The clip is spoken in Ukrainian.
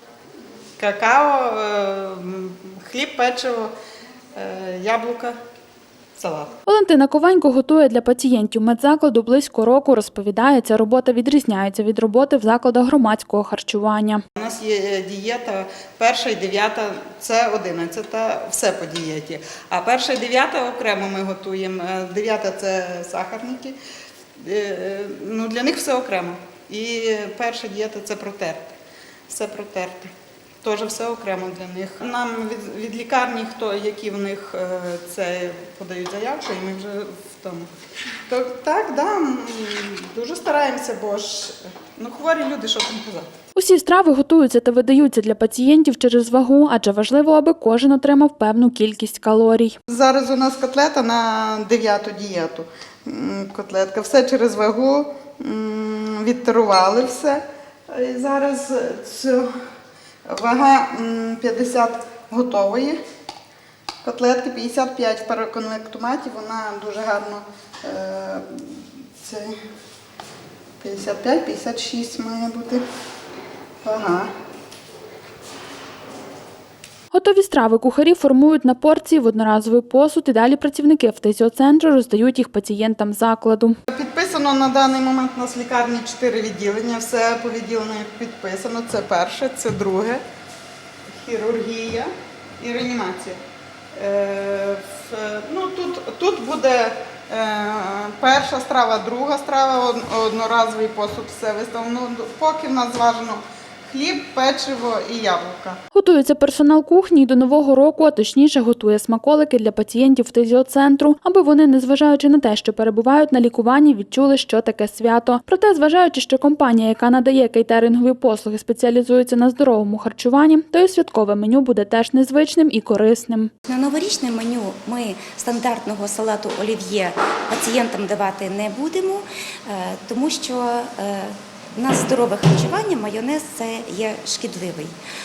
Какао, е, хліб, печиво, е, яблука, салат. Валентина Ковенько готує для пацієнтів медзакладу близько року. Розповідає, ця робота відрізняється від роботи в закладах громадського харчування. У нас є дієта перша і дев'ята, це одинадцята, все по дієті. А перша і дев'ята окремо ми готуємо. Е, Дев'ята це сахарники. Е, Ну, для них все окремо. І перша дієта це протерте. Все протерте. Теж все окремо для них. Нам від, від лікарні, хто які в них е, це подають заявку, і ми вже в тому. То, так, да, дуже стараємося, бо ж ну, хворі люди, що там казати. Усі страви готуються та видаються для пацієнтів через вагу, адже важливо, аби кожен отримав певну кількість калорій. Зараз у нас котлета на дев'яту дієту. Котлетка, все через вагу, відтарували все. І зараз цю вага 50 готової. Котлетки 55 в переконвектоматі, вона дуже гарно е, це 55-56 має бути вага. Готові страви кухарі формують на порції в одноразовий посуд і далі працівники фтизіоцентру роздають їх пацієнтам закладу. Підписано на даний момент у нас в лікарні чотири відділення. Все по відділенню підписано. Це перше, це друге, хірургія і реанімація. Е, ну, тут, тут буде е, перша страва, друга страва, од- одноразовий посуд, все виставлено. Ну, Поки в нас зважено хліб, печиво і яблука. Готується персонал кухні й до нового року, а точніше готує смаколики для пацієнтів фтизіоцентру, аби вони, незважаючи на те, що перебувають на лікуванні, відчули, що таке свято. Проте, зважаючи, що компанія, яка надає кейтерингові послуги, спеціалізується на здоровому харчуванні, то й святкове меню буде теж незвичним і корисним. На новорічне меню ми стандартного салату олів'є пацієнтам давати не будемо, е, тому що нас здорове харчування, майонез це є шкідливий.